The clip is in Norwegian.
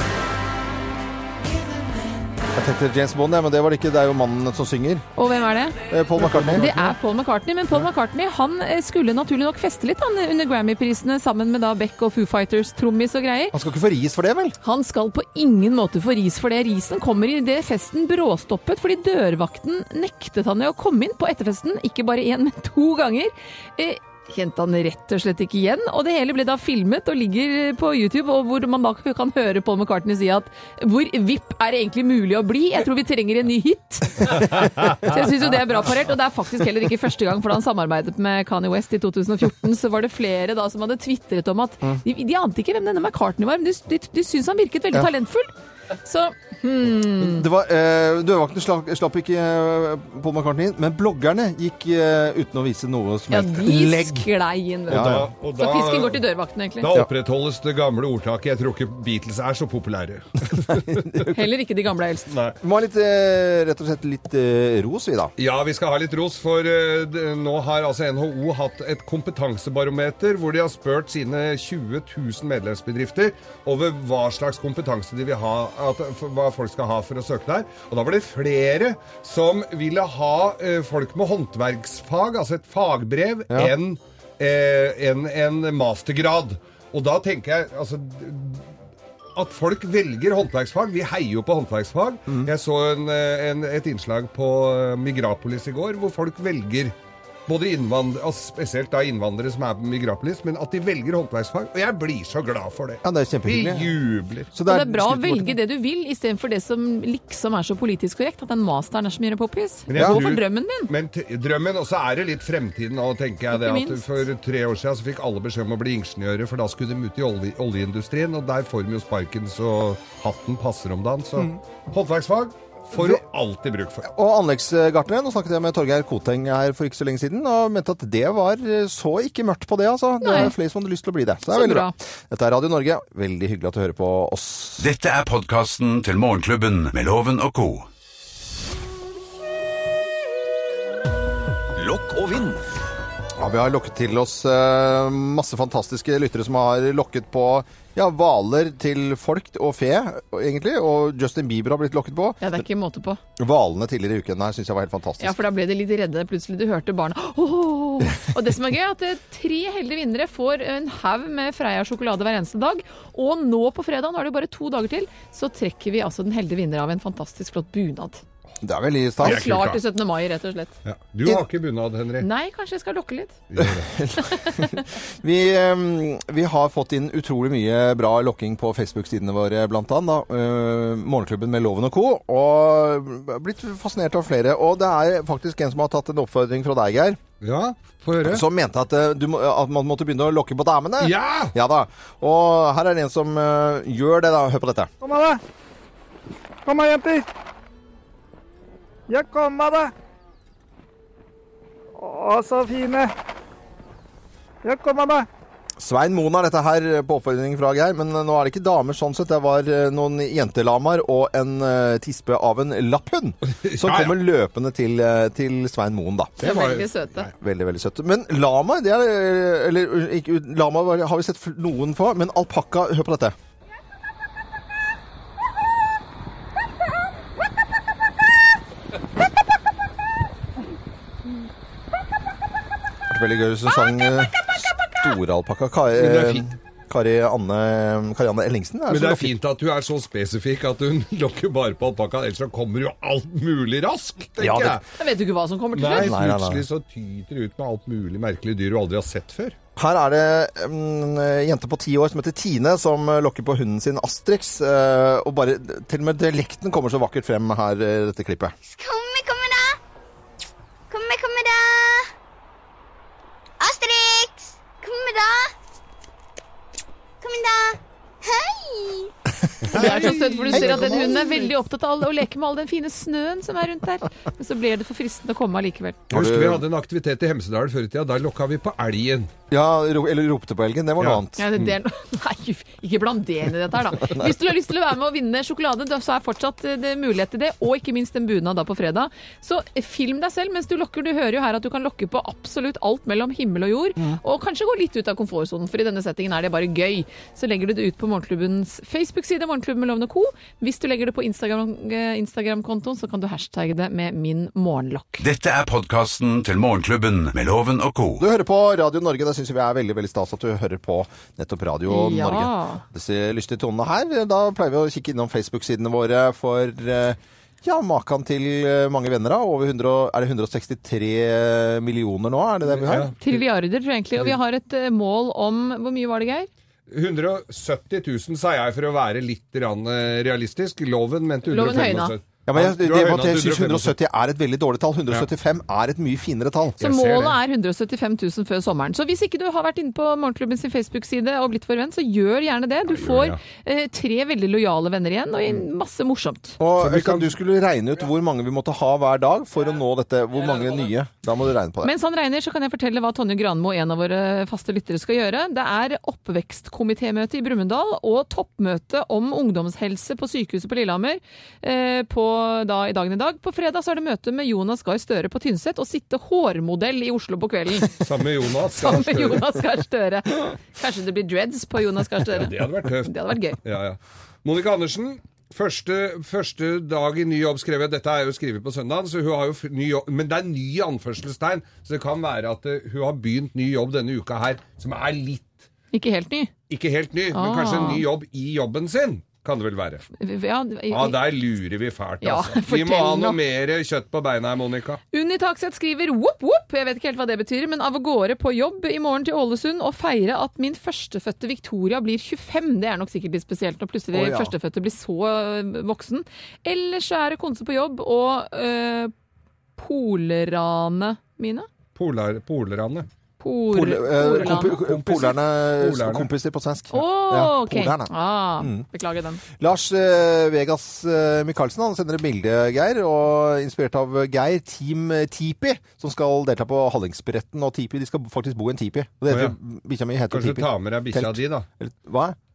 Jeg tenkte James Bond, ja, men det var det ikke. Det er jo mannen som synger. Og hvem er det? Eh, Paul McCartney. Det er Paul McCartney, men Paul McCartney han eh, skulle naturlig nok feste litt han, under Grammy-prisene sammen med da Beck og Foo Fighters, trommis og greier. Han skal ikke få ris for det, vel? Han skal på ingen måte få ris for det. Risen kommer i det festen bråstoppet fordi dørvakten nektet han jo å komme inn på etterfesten, ikke bare én, men to ganger. Eh, Kjente han rett og slett ikke igjen, og det hele ble da filmet og ligger på YouTube, og hvor man da kan høre Paul McCartney si at hvor vipp er det egentlig mulig å bli? Jeg tror vi trenger en ny hit. Så jeg syns jo det er bra parert, og det er faktisk heller ikke første gang, for da han samarbeidet med Kanye West i 2014, så var det flere da som hadde tvitret om at Mm. de, de ante ikke hvem denne McCartney var, men de, de, de syntes han virket veldig talentfull. Så Det var, eh, Dørvakten slapp, slapp ikke eh, Paul McCartney inn, men bloggerne gikk eh, uten å vise noe som ja, helst de legg. sklei inn. vet du. Da, og Så fisken da, går til dørvakten, da egentlig. opprettholdes det gamle ordtaket 'Jeg tror ikke Beatles er så populære'. Heller ikke de gamle eldste. Nei. Vi må ha litt, eh, rett og slett litt eh, ros, vi da. Ja, vi skal ha litt ros, for eh, d- nå har altså NHO hatt et kompetansebarometer hvor de har spurt sine 20 000 medlemsbedrifter over hva slags kompetanse de vil ha, at, f- hva folk skal ha for å søke der. Og da var det flere som ville ha eh, folk med håndverksfag, altså et fagbrev, enn eh, enn en mastergrad. Og da tenker jeg altså, at folk velger håndverksfag. Vi heier jo på håndverksfag. Mm. Jeg så en, eh, en, et innslag på eh, Migrapolis i går hvor folk velger både innvandrere, altså spesielt da innvandrere som er på Migrapolis, men at de velger håndverksfag. Og jeg blir så glad for det. Ja, det er Vi kjempehyggelig. jubler. Så Og det er bra å skritt bort. velge det du vil, istedenfor det som liksom er så politisk korrekt, at den masteren er så mye poppis. Men jeg Gå tror- for drømmen din. Men t drømmen, og så er det litt fremtiden nå, tenker jeg det. Ikke At minst. for tre år siden så fikk alle beskjed om å bli ingeniører, for da skulle de ut i olje oljeindustrien, og der får de jo sparken så hatten passer om dagen. Så Mm. håndverksfag får du alltid bruk for. Og anleggsgartnere, nå snakket jeg med Torgeir Koteng her for ikke så lenge siden, og mente at det var eh, så ikke mørkt på det, altså. Det Nei. er flere som hadde lyst til å bli det. Så det er Så veldig bra. bra. Dette er Radio Norge. Veldig hyggelig at du hører på oss. Dette er podkasten til Morgenklubben med Loven og Co. Lokk og vind. Ja, vi har lokket til oss eh, masse fantastiske lyttere som har lokket på ja, hvaler til folk og fe, egentlig. Og Justin Bieber har blitt lokket på. Ja, det er ikke måte på. Hvalene tidligere i uken her syns jeg var helt fantastisk. Ja, for da ble de litt redde plutselig. Du hørte barna «Åh!» Og det som er gøy, er at eh, tre heldige vinnere får en haug med Freia sjokolade hver eneste dag. Og nå på fredag, nå er det jo bare to dager til, så trekker vi altså den heldige vinner av en fantastisk flott bunad. Det er veldig Det er stas. kult, Klar da. til 17. mai, rett og slett. Ja. Du har ikke bunad, Henry. Nei, kanskje jeg skal lokke litt. Vi, eh, vi har fått inn utrolig mye bra lokking på Facebook-sidene våre, blant annet. Da. Eh, Morgenklubben med Loven og co. Og blitt fascinert av flere. Og det er faktisk en som har tatt en oppfordring fra deg, Geir. Ja, få høre. Som mente at, eh, du må, at man måtte begynne å lokke på damene. Ja! Ja da. Og her er det en som eh, gjør det, da. Hør på dette. Kom her, da. Kom her, jenter. Ja, kom her, da. Å, så fine. Ja, kom her, da. Svein Moen er dette her eh, på oppfordring fra Geir, men eh, nå er det ikke damer sånn sett. Det var eh, noen jentelamaer og en eh, tispe av en lapphund Ja, som ja. kommer løpende til, eh, til Svein Moen, da. Det var Veldig søte. Veldig, veldig søtt. Men lama, det er Eller ikke, lama var- har vi sett fl- noen få, men alpakka Hør på dette. Det var Veldig gøy hvis hun sang eh, store alpakka. Men det er Kari, fint. Kari Anne Kari Anne Ellingsen? Men det som er fint at du er så spesifikk at hun lokker bare på alpakkaen, ellers så kommer jo alt mulig raskt, tenker Ja, det- jeg. Jeg vet jo ikke hva som kommer til Nei, slutt. Nei, nei, nei. plutselig så tyter det ut med alt mulig merkelige dyr du aldri har sett før. Her er det en eh, jente på ti år som heter Tine, som eh, lokker på hunden sin Astrix. eh, og bare, til og med dialekten kommer så vakkert frem her eh, i dette klippet. Komme, komme, da! Komme, komme, da! Asterix! Komme, da! Kom da! Hei! Det er så søtt, for du ser at den hunden er veldig opptatt av all- å leke med all den fine snøen som er rundt der. Men så blir det for fristende å komme allikevel. Jeg husker du- vi hadde en aktivitet i Hemsedal før i tida. Der lokka vi på elgen. Ja, ro, eller ropte på elgen. Det var noe Ja. annet. Ja, det, det er no Nei, uff, ikke bland det inn i dette her, da. Hvis du har lyst til å være med og vinne sjokolade, da, så er fortsatt eh, det mulighet til det. Og ikke minst en bunad da på fredag. Så eh, film deg selv mens du lokker. Du hører jo her at du kan lokke på absolutt alt mellom himmel og jord. Og kanskje gå litt ut av komfortsonen, for i denne settingen er det bare gøy. Så legger du det ut på Morgenklubbens Facebook-side, Morgenklubben med Lovende Co. Hvis du legger det på Instagram- eh, Instagram-kontoen, så kan du hashtagge det med min morgenlokk. Dette er podkasten til Morgenklubben med Loven og co. Du hører på Radio Norge. Det syns vi er veldig veldig stas at du hører på nettopp Radio Ja. Norge. Disse lystige tonene her. eh, Da pleier vi å kikke innom Facebook-sidene våre for eh, ja, Makan til eh, mange venner. da. Over 100, og- er det 163 millioner nå? Er det det vi har? Ja. Trilliarder, tror jeg egentlig. Og vi har et eh, mål om Hvor mye var det, Geir? 170 000 sa jeg for å være litt rann, eh, realistisk. Loven mente Loven høyna. 175 Ja, men jeg, det, Du har det, høyna at jeg til syns 175. 170 er et veldig dårlig tall. 175 er et mye finere tall. Så Jeg ser målet er 175 000 før sommeren. Så hvis ikke du har vært inne på Morgenklubben sin Facebook-side og blitt vår venn, så gjør gjerne det. Du får gjør det, eh, tre veldig lojale venner igjen, og en masse morsomt. Og Så vi Øystein, kan- du skulle regne ut hvor mange vi måtte ha hver dag for å nå dette. Hvor mange nye? Da må du regne på det. Mens han regner, så kan jeg fortelle hva Tonje Granmo, en av våre faste lyttere, skal gjøre. Det er oppvekstkomitémøte i Brumunddal og toppmøte om ungdomshelse på sykehuset på Lillehammer eh, på, da, i dagen i dag. På fredag så er det møte med Jonas Gahr Støre på Tynset og sitte hårmodell i Oslo på kvelden. Sammen med Jonas. Sammen med Jonas Gahr Støre. Kanskje det blir dreads på Jonas Gahr Støre. Det hadde vært tøft. Det hadde vært gøy. Ja, ja. Monica Andersen, første, første dag i ny jobb skrev jeg Dette er jo skrevet på søndag, så hun har jo f- ny jobb, men det er ny i anførselstegn. Så det kan være at eh, hun har begynt ny jobb denne uka her, som er litt Ikke helt ny. Ikke helt ny, men Ah. kanskje en ny jobb i jobben sin. Kan det vel være. Ja, i- Ja, der lurer vi fælt, Ja, altså. vi fortell må ha nå. noe mer kjøtt på beina her, Monica. Unni Takseth skriver whoop whoop, jeg vet ikke helt hva det betyr, men av gårde på jobb i morgen til Ålesund og feire at min førstefødte Victoria blir 25. Det er nok sikkert litt spesielt når plutselig Å, ja. førstefødte blir så øh, voksen. Ellers så er det konse på jobb og øh, polerane mine. Polar, polerne. Por, Pol, eh, polerane. kompi- polerne Polerne. Kompiser på svensk. Å, Ja, ok. polerne. Mm. Ah, beklager den. Lars eh, Vegas eh, Michaelsen han sender et bilde, Geir, og inspirert av Geir, Team eh, Tipi, som skal delta på Hallingsbretten. Og Tipi, de skal faktisk bo i en Tipi. Og det Å, ja. heter, Bikkja mi heter Kanskje du Tipi. tar med deg bikkja Telt. di, da. Eller, Hva?